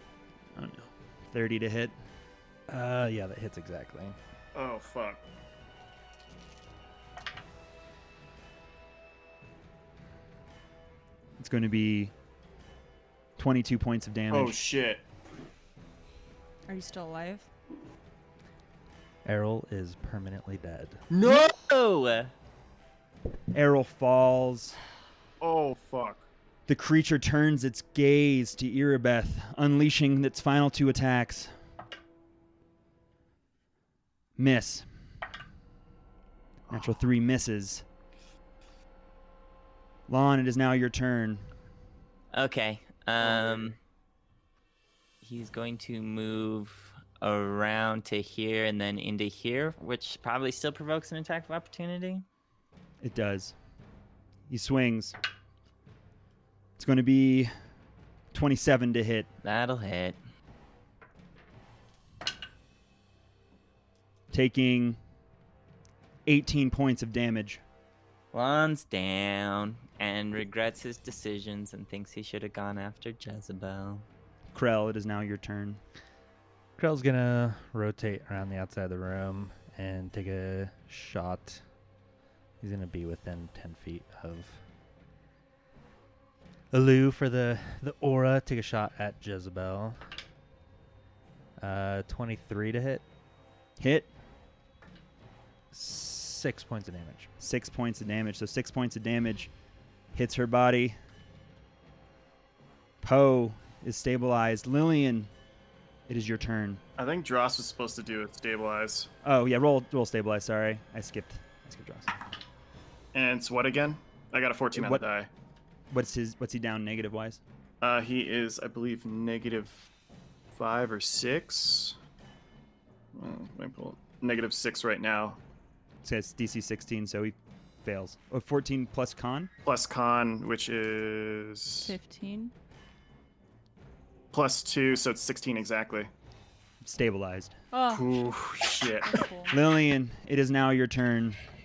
oh no, thirty to hit. Uh, yeah, that hits exactly. Oh, fuck. It's going to be twenty-two points of damage. Oh, shit. Are you still alive? Errol is permanently dead. No! Oh! Errol falls. Oh, fuck. The creature turns its gaze to Iribeth, unleashing its final two attacks. Miss. Natural three misses. Lon, it is now your turn. Okay. Um, he's going to move around to here and then into here, which probably still provokes an attack of opportunity. It does. He swings. It's going to be 27 to hit. That'll hit. taking 18 points of damage. Lon's down and regrets his decisions and thinks he should have gone after Jezebel. Krell, it is now your turn. Krell's gonna rotate around the outside of the room and take a shot. He's gonna be within ten feet of Alu for the the aura. Take a shot at Jezebel. Uh, twenty three to hit. Hit Six points of damage. six points of damage. So six points of damage hits her body. Poe is stabilized. Lillian, it is your turn. I think Dross was supposed to do it stabilize. Oh yeah, roll roll stabilize. Sorry, I skipped. I skipped Ross. And it's what again? I got a 14 on What- the die. What's his? What's he down negative wise? Uh, he is, I believe, negative five or six. Uh, let me pull it. Negative six right now. So it's DC 16, so he fails. Oh, 14 plus con. Plus con, which is 15. plus two, so it's 16 exactly. Stabilized. Oh, Ooh, shit. Lillian, it is now your turn.